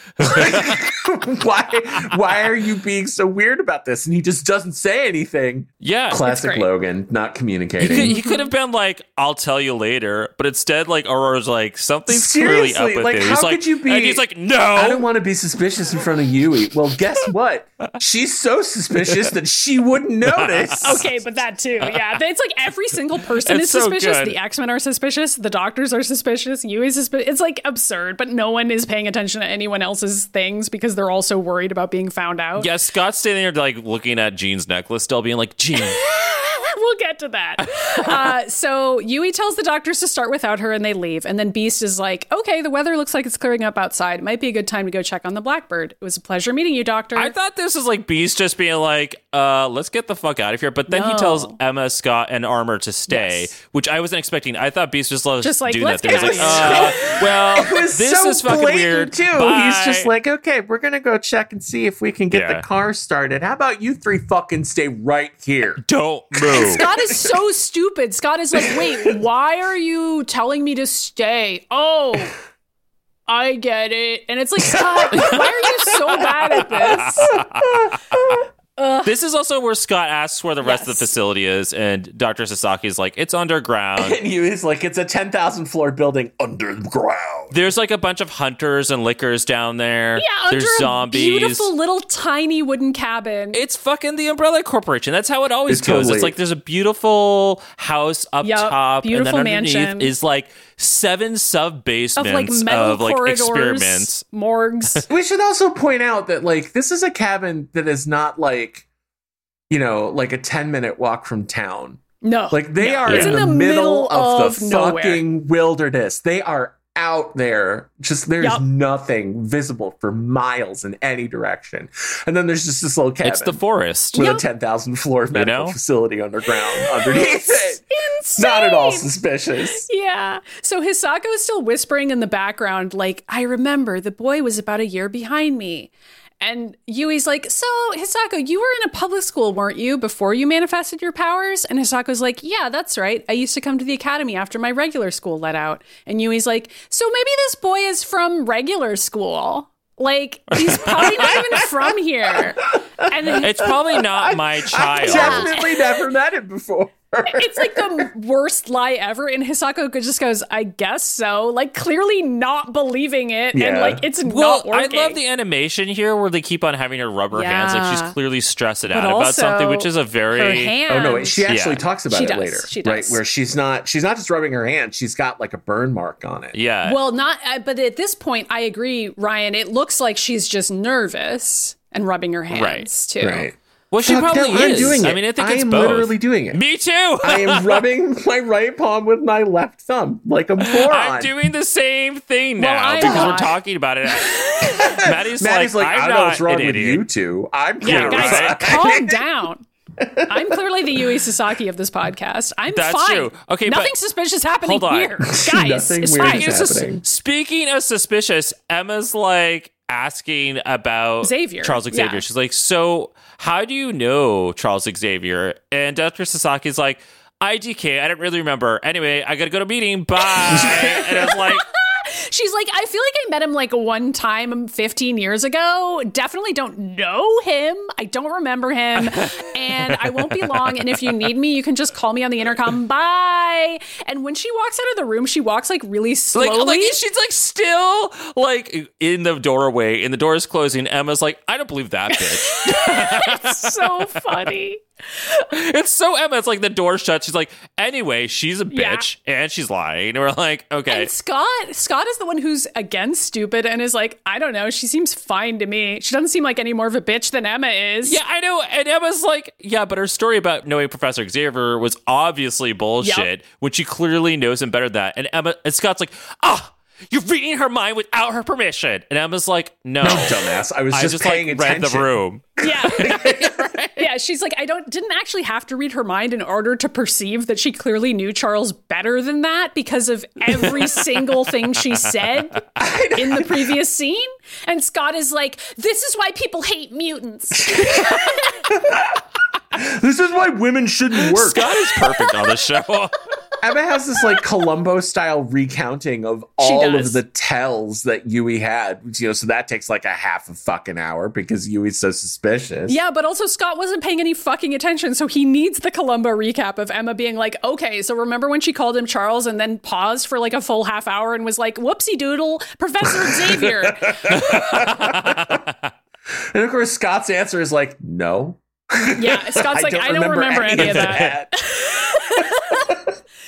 why? Why are you being so weird about this?" And he just doesn't say anything. yeah. Classic great. Logan, not He could, communicating. he could have been like, "I'll tell you later," but instead, like Aurora's like, "Something's clearly Seriously, up with like, you." how He's like, could you be- And he's like, I don't "No." want to be suspicious in front of Yui. Well, guess what? She's so suspicious that she wouldn't notice. Okay, but that too. Yeah. It's like every single person It's is so suspicious. good. The X Men are suspicious. The doctors are suspicious. You is suspicious. It's like absurd, but no one is paying attention to anyone else's things because they're all so worried about being found out. Yeah, Scott's standing there like looking at Jean's necklace, still being like, "Jean, we'll get to that. Uh, so Yui tells the doctors to start without her and they leave. And then Beast is like, okay, the weather looks like it's clearing up outside. Might be a good time to go check on the Blackbird. It was a pleasure meeting you, Doctor. I thought this was like Beast just being like, uh, let's get the fuck out of here. But then he No. tells Emma, Scott, and Armor to stay, which I wasn't expecting. I thought Beast just loves Just like, doing "Let's that. thing. get He's like, out uh, well, It was this so is fucking blatant, weird. too. Bye." He's just like, okay, we're gonna go check and see if we can get Yeah. the car started. How about you three fucking stay right here? don't move. Scott is so stupid. Scott is like, wait, why are you telling me to stay? Oh, I get it. And it's like, Scott, why are you so bad at this? This is also where Scott asks where the rest of the Yes. facility is, and Dr. Sasaki's like, it's underground. And he is like, it's a 10,000 floor building underground. There's like a bunch of hunters and lickers down there. Yeah, There's under zombies. a beautiful little tiny wooden cabin. it's fucking the Umbrella Corporation. That's how it always It goes. totally- It's like there's a beautiful house up Yep, top, beautiful and then underneath mansion. is like seven sub of basements like metal corridors, experiments. morgues. We should also point out that, like, this is a cabin that is not like, you know, like a 10 minute walk from town. No, Like, they are It's in, the, middle of, the nowhere. fucking wilderness. They are out there. Just there's Yep. nothing visible for miles in any direction. And then there's just this little cabin. It's the forest. with Yep. a 10,000 floor medical know? facility underground underneath it. insane. Not at all suspicious. Yeah. So Hisako is still whispering in the background, like, I remember the boy was about a year behind me. And Yui's like, So, Hisako, you were in a public school, weren't you, before you manifested your powers? And Hisako's like, Yeah, that's right. I used to come to the academy after my regular school let out. And Yui's like, So maybe this boy is from regular school. Like, he's probably not even from here. And then It's probably not my I child. definitely never met him before. it's like the worst lie ever. And Hisako go- just goes, I guess so. Like, clearly not believing it. And, Yeah. like, it's Well, not working. I love the animation here where they keep on having her rub her hands like Yeah. she's clearly stressing out But about also, something, which is a very Her hand. Oh no, wait, she actually Yeah. talks about She it does, later, she right? does. Where she's not she's not just rubbing her hand, she's got like a burn mark on it. yeah. Well, not, uh, but at this point, I agree, Ryan. It looks like she's just nervous and rubbing her hands, too. Right. well, she Fuck, no, probably I'm is. doing it. I mean, I think I it's am both. literally doing it. Me too. I am rubbing my right palm with my left thumb like a moron. I'm doing the same thing Well, now I'm because we're not. talking about it. Maddie's, Maddie's like, like, I'm I don't know not what's wrong an with idiot. you two. I'm Yeah, clear guys, about it. Right. Calm down. I'm clearly the Yui Sasaki of this podcast. I'm That's fine. true. Okay, but- nothing suspicious happening hold on. here, guys. Nothing it's weird fine. is It's just- happening. speaking of suspicious, Emma's like asking about Xavier. Charles Xavier. Yeah. She's like, so how do you know Charles Xavier? And Dr. Sasaki's like, IDK, I don't really remember. Anyway, I gotta go to a meeting. Bye. and I was like, She's like, I feel like I met him like one time 15 years ago. Definitely don't know him. I don't remember him. and I won't be long. And if you need me, you can just call me on the intercom. Bye. And when she walks out of the room, she walks like really slowly. like, like she's like still like in the doorway, and the door is closing. Emma's like, I don't believe that bitch. so funny. it's so Emma. It's like the door shuts. She's like, anyway, she's a Yeah. bitch and she's lying. And we're like, okay. And Scott, Scott is the one who's again stupid and is like, I don't know. She seems fine to me. She doesn't seem like any more of a bitch than Emma is. Yeah, I know. And Emma's like, yeah, but her story about knowing Professor Xavier was obviously bullshit, when she clearly knows him better than that. And Emma and Scott's like, ah, you're reading her mind without her permission. And Emma's like, no. Dumbass. I was I just, just like paying read attention. the room. Yeah. Yeah, she's like, I don't didn't actually have to read her mind in order to perceive that she clearly knew Charles better than that because of every single thing she said in the previous scene. And Scott is like, This is why people hate mutants. This is why women shouldn't work. Scott is perfect on the show. Emma has this like Columbo style recounting of She all does. of the tells that Yui had. You know, so that takes like a half a fucking hour because Yui's so suspicious. yeah, but also Scott wasn't paying any fucking attention, so he needs the Columbo recap of Emma being like, Okay, so remember when she called him Charles and then paused for like a full half hour and was like, Whoopsie doodle, Professor Xavier. And of course Scott's answer is like, no. Yeah, Scott's like, I don't remember any, of that.